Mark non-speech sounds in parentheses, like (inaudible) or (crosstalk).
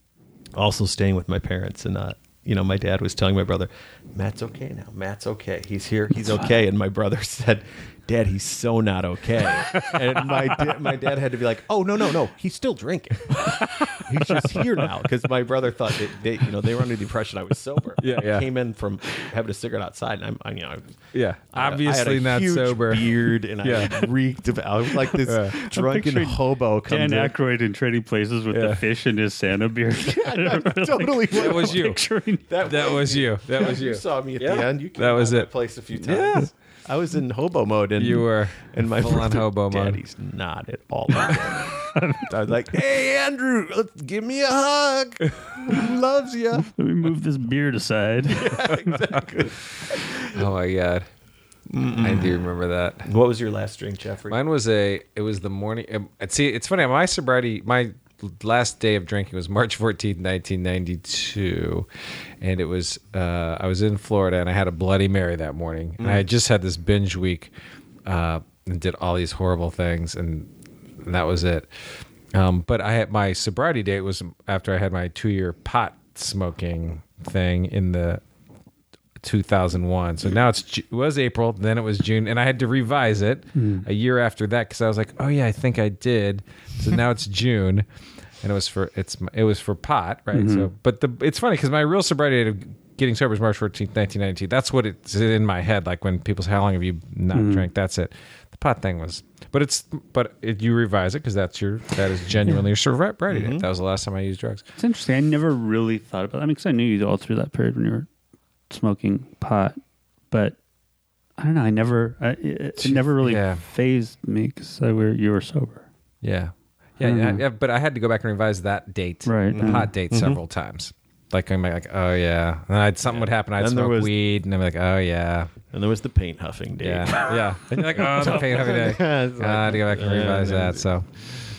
also staying with my parents. And, uh, you know, my dad was telling my brother, Matt's okay now. Matt's okay. He's here. He's okay. And my brother (laughs) said, Dad, he's so not okay. and my, da- my dad had to be like, Oh, no, no, no. He's still drinking. (laughs) he's just here now. Because my brother thought that they, you know, they were under the impression I was sober. Yeah, yeah. I came in from having a cigarette outside. And I'm, I, you know, I- Yeah. I had a- I Obviously had a not huge sober. Beard and Yeah. I reeked of. I was like (laughs) this Yeah. drunken picturing hobo Dan comes (laughs) in. Aykroyd in Trading Places with Yeah. the fish and his Santa beard. (laughs) (laughs) Totally, That was you. Picturing- That was you. That was you. You saw me at Yeah. the end. You came That was by my it. Place a few times. Yeah. I was in hobo mode, and You were and my full on brother, hobo mode. Daddy's not at all. like that. (laughs) I was like, "Hey, Andrew, let's give me a hug. He loves you." Let me move this beard aside. Oh my god. I do remember that. What was your last drink, Jeffrey? Mine was a. It was the morning. um, See, it's funny. My sobriety. My last day of drinking was March 14th, 1992, and it was. Uh, I was in Florida, and I had a Bloody Mary that morning, and I had just had this binge week, uh, and did all these horrible things, and, and that was it. Um, but I had my sobriety date was after I had my two year pot smoking thing in the 2001. So now it's Ju- it was April, then it was June, and I had to revise it a year after that because I was like, oh yeah, I think I did. So now it's June, and it was for it's it was for pot, right? So, but the it's funny because my real sobriety date of getting sober is March 14th, 1992. That's what it's in my head. Like when people say, how long have you not drank? That's it. The pot thing was, but it's but it, you revise it because that's your that is genuinely your sobriety date. That was the last time I used drugs. (laughs) It's interesting. I never really thought about. That. I mean, because I knew you all through that period when you were smoking pot, but I don't know. I never. I, it, it never really Yeah. phased me because I were you were sober. Yeah. Yeah, yeah, yeah, but I had to go back and revise that date, Right. the Mm-hmm. pot date, several times. Like I'm like, oh yeah, and I'd, something would happen. I'd Then there smoke was- weed, and I'm like, oh yeah, and there was the paint huffing day. yeah, (laughs) yeah. And you're like, oh, it's a pain every day. Yeah, it's I had to go back and revise that. So